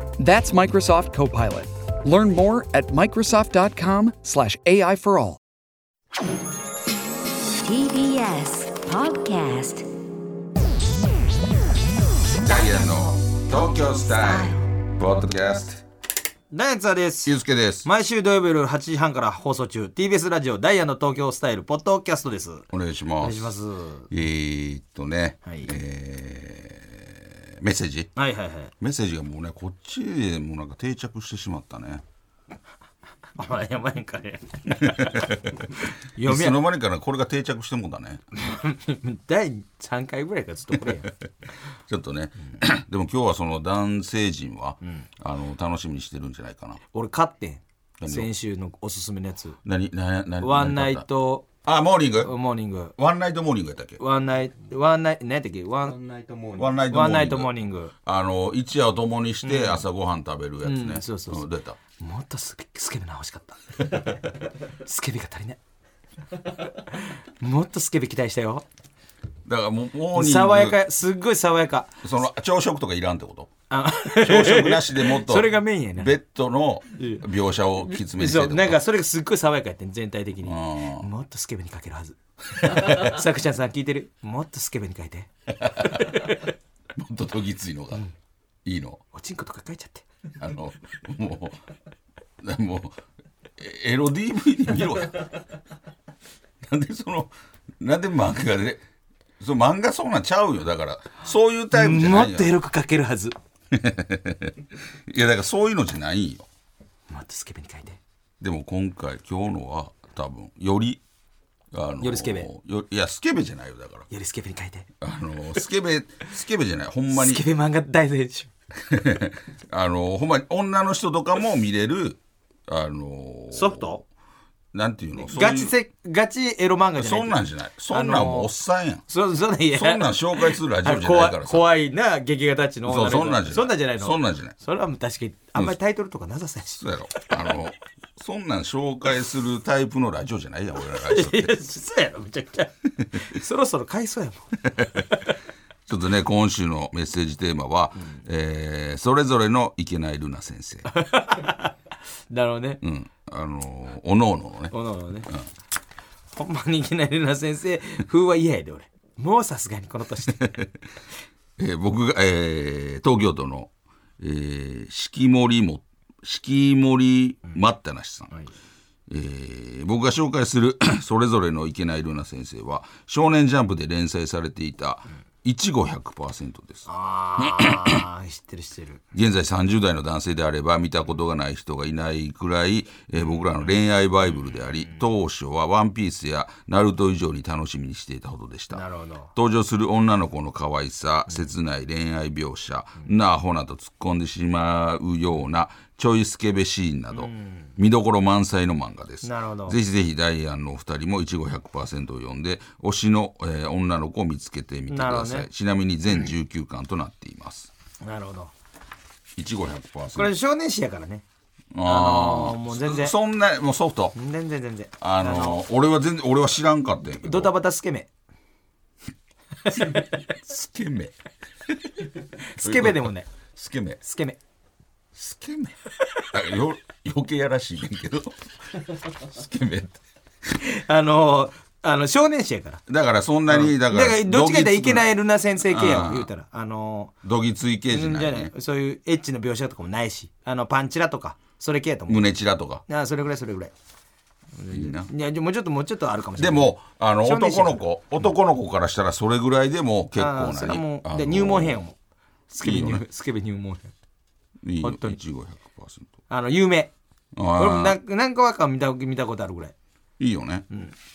That's Microsoft Copilot. Learn more at Microsoft.com/slash AI for all. TBS Podcast ダイアンの東京スタイルポッドキャストダイアンツアですゆう。すけです毎週土曜日夜8時半から放送中、TBS ラジオダイヤの東京スタイルポッドキャストです。おお願いします願いします。はえー、っとね、はいえーメッセージいはいはい。メッセージがもうねこっちでもうなんか定着してしまったねあまりやまへんかね。い読みつやの間にかねこれが定着してもんだね第3回ぐらいからずっとこれ やん。ちょっとね、でも今日はその男性陣は、あの楽しみにしてるんじゃないかな俺勝ってん。何を先週のおすすめのやつ。何何何ワンナ何イ買っトたあモーニングモーニング。ワンナイトモーニングやったっけワンナイト、ワンナイト、何やったっけワンワンナイトモーニングワンナイトモーニング。あの一夜を共にして朝ごはん食べるやつね、うんそうそうそうん出たもっとスケスケベな欲しか った。スケベが足りない。もっとスケベ期待したよ。だからもうモーニング爽やかすっごい爽やかその朝食とかいらんってことあ朝食なしでもっとそれがメインやなベッドの描写をきつめにしてそってうことなんかそれがすっごい爽やかやってん全体的にもっとスケベにかけるはず さくちゃんさん聞いてるもっとスケベに書いてもっとどぎついのがいいのおちんことか書いちゃってあのもうもうエエロ DVD 見ろよなんでそのなんで漫画でその漫画そうなんちゃうよだからそういうタイプじゃもなっいよとエロく書けるはずいやだからそういうのじゃないよもっとスケベに書いてでも今回今日のは多分よりあのよりスケベよいやスケベじゃないよだから よりスケベに書いてあのスケベスケベじゃないほんまスにケベ漫画大全集あのほんまに女の人とかも見れるあのソフトなんていうのそういうガチせガチエロ漫画じゃないそんなんじゃないそんなんもうおっさんやん、そそんなんいやそ んなん紹介するラジあオのじゃない怖かいらさ怖いな劇画たちの女の子そうそんなんじゃないそんなんじゃないのそんなんじゃないそれはもう確かにあんまりタイトルとかなさそうやしそうやろあのそんなん紹介するタイプのラジオじゃないやん俺らからしい てや、そうやろ、めちゃく ちゃ。そろそろ買いそうやもん。ちょっとね今週のメッセージテーマは、えーそれぞれのいけないルナ先生」だろうね。うん、あのおのおののねおのおのね。ほんまにいきなりな先生、風は嫌やで、俺。もうさすがにこの年 で。えー僕が、えー東京都の、えー、四季森も四季森待ったなしさん、えー僕が紹介する それぞれのいけないルナ先生は「少年ジャンプ」で連載されていた「いちご100%」ですああ、知ってる知ってる。現在30代の男性であれば見たことがない人がいないくらい、えー僕らの恋愛バイブルであり当初は「ワンピースや「ナルト以上に楽しみにしていたほどでしたなるほど。登場する女の子の可愛さ、切ない恋愛描写、なあほなと突っ込んでしまうようなちょいスケベシーンなど、見どころ満載の漫画です。なるほどぜひぜひダイアンのお二人もいちご100%を読んで、推しの、えー女の子を見つけてみてくなるほだどさい。ねちなみに全19巻となっています。なるほど。いちご100%。これ少年誌やからね。ああのもう全然ーそんな、もうソフト。全然全然。あの俺は全然、俺は知らんかったんやけど。ドタバタスケベ。スケメ。スケベでもない。スケメ。スケベ。スケメンよ余計やらしいねんけどスケメンってあのー、あの少年誌やから。だからそんなにだだからからどっちか言ったらいけないいルナ先生系やわあー言うたら。あのー、どぎつい系じゃうんなじゃいないねそういうエッチの描写とかもないし、あのパンチラとか、それ系やと思う。胸チラとかあそれぐらいそれぐらいいいないやじゃあもうちょっともうちょっとあるかもしれでないもあの少年誌男の子男の子からしたらそれぐらいでも結あ構ーそなれはもにうあので入門編をもうスケベいい入よスケベ入門編いいよ本当に1500%あの有名あこれもなーんなんかわか見た見たことあるぐらいいいよね